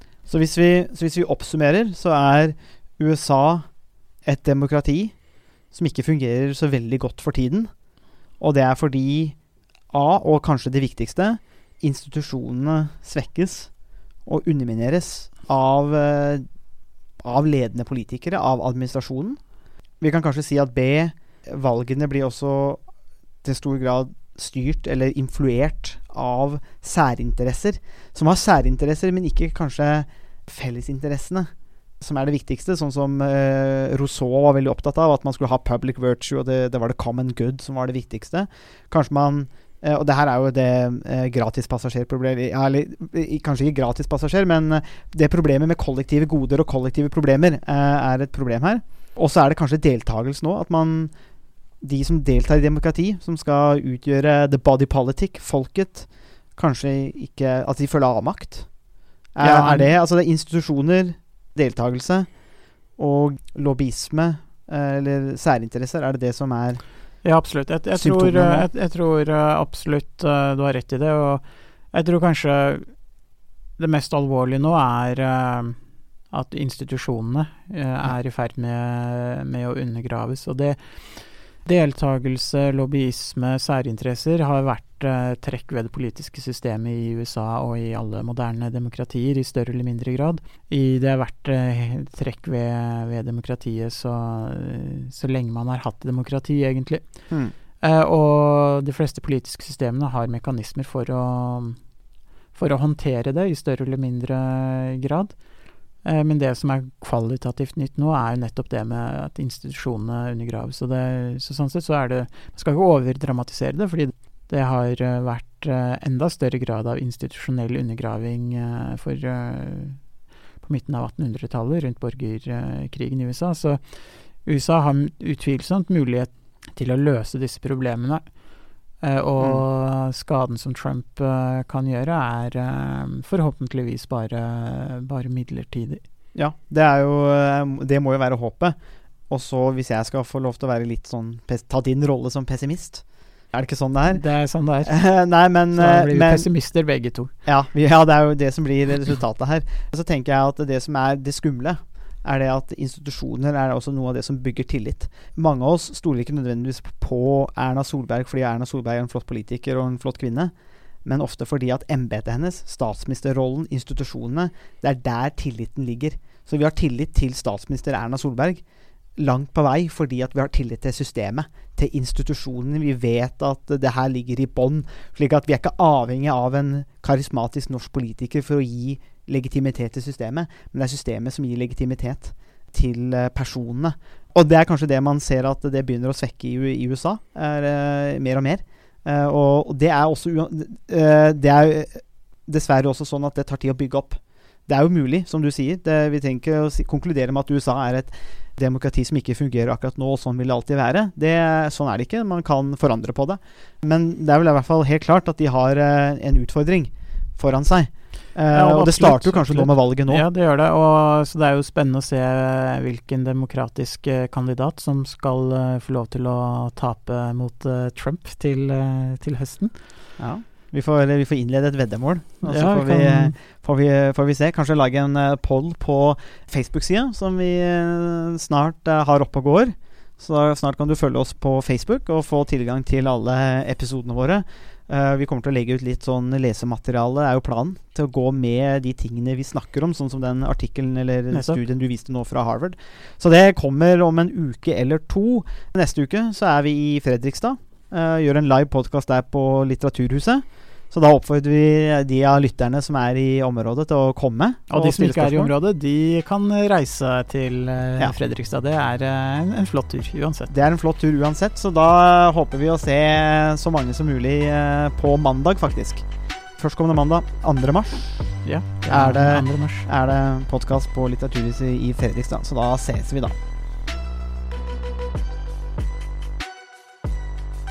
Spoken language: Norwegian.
Så hvis, vi, så hvis vi oppsummerer, så er USA et demokrati som ikke fungerer så veldig godt for tiden. Og det er fordi A, og kanskje det viktigste, institusjonene svekkes og undermineres av, eh, av ledende politikere, av administrasjonen. Vi kan kanskje si at B, valgene blir også til stor grad styrt eller influert av særinteresser, som har særinteresser, men ikke kanskje fellesinteressene. som er det viktigste, sånn som uh, Rousseau var veldig opptatt av, at man skulle ha public virtue, og det, det var det common good som var det viktigste. Kanskje man uh, Og det her er jo det uh, gratispassasjerproblemet ja, Eller kanskje ikke gratispassasjer, men det problemet med kollektive goder og kollektive problemer er et problem her. Og så er det kanskje deltakelse nå, at man De som deltar i demokrati, som skal utgjøre the body politic, folket, kanskje ikke At de føler avmakt. Er, Ja, er det Altså det er institusjoner, deltakelse og lobbyisme eh, eller særinteresser, er det det som er Ja, absolutt. Jeg, jeg, tror, eh, jeg, jeg tror eh, absolutt du har rett i det. Og jeg tror kanskje det mest alvorlige nå er at institusjonene er i ferd med, med å undergraves. Og det deltakelse, lobbyisme, særinteresser har vært eh, trekk ved det politiske systemet i USA og i alle moderne demokratier i større eller mindre grad. I, det har vært eh, trekk ved, ved demokratiet så, så lenge man har hatt demokrati, egentlig. Mm. Eh, og de fleste politiske systemene har mekanismer for å, for å håndtere det i større eller mindre grad. Eh, men det som er kvalitativt nytt nå, er jo nettopp det med at institusjonene undergraves. Det, så sånn sett så er det Man skal ikke overdramatisere det, fordi det har eh, vært eh, enda større grad av institusjonell undergraving for på midten av 1800-tallet, rundt borgerkrigen i USA. Så USA har utvilsomt mulighet til å løse disse problemene. Eh, og skaden som Trump eh, kan gjøre, er eh, forhåpentligvis bare, bare midlertidig. Ja, det er jo Det må jo være håpet. Og så, hvis jeg skal få lov til å være litt sånn Ta din rolle som pessimist Er det ikke sånn det er? Det er sånn det er. Nei, men, Så blir vi men pessimister begge to. ja, ja, det er jo det som blir resultatet her. Så tenker jeg at det som er det skumle, er det at institusjoner er også noe av det som bygger tillit. Mange av oss stoler ikke nødvendigvis på Erna Solberg fordi Erna Solberg er en flott politiker og en flott kvinne, men ofte fordi at embetet hennes, statsministerrollen, institusjonene, det er der tilliten ligger. Så vi har tillit til statsminister Erna Solberg langt på vei fordi at vi har tillit til systemet, til institusjonene. Vi vet at det her ligger i bånn, slik at vi er ikke avhengig av en karismatisk norsk politiker for å gi legitimitet til systemet, men det er systemet som gir legitimitet til eh, personene. Og det er kanskje det man ser at det begynner å svekke i, USA, er, eh, mer og mer. Eh, og det er også Det er dessverre også sånn at det tar tid å bygge opp. Det er jo mulig, som du sier. Det, vi trenger ikke å konkludere med at USA er et demokrati som ikke fungerer akkurat nå, og sånn vil det alltid være. Det, sånn er det ikke. Man kan forandre på det. Men det er vel i hvert fall helt klart at de har en utfordring foran seg. Eh, Ja, og det starter jo kanskje nå med valget nå. Ja, det gjør det. Og, så det er jo spennende å se hvilken demokratisk eh, kandidat som skal eh, få lov til å tape mot Trump til, til høsten. Ja. Vi får, vi får innlede et veddemål, og så Ja, får, vi, får, vi, får vi se. Kanskje lage en poll på Facebook-sida, som vi snart har oppe og går. Så snart kan du følge oss på Facebook og få tilgang til alle episodene våre. Eh, vi kommer til å legge ut litt sånn lesemateriale, er jo planen. Til å gå med de tingene vi snakker om, sånn som den artikkelen eller Nettopp. studien du viste nå fra Harvard. Så det kommer om en uke eller to. Neste uke så er vi i Fredrikstad. Uh, gjør en live podkast der på Litteraturhuset. Så da oppfordrer vi de av lytterne som er i området, til å komme. Og de som ikke er i området, de kan reise til eh, Ja. Fredrikstad. Det er eh, en, en flott tur uansett. Det er en flott tur uansett, så da håper vi å se så mange som mulig eh, på mandag, faktisk. Førstkommende mandag, 2. mars, Ja, Er det- 2. mars. er det podkast på Litteraturhuset i Fredrikstad. Så da ses vi da.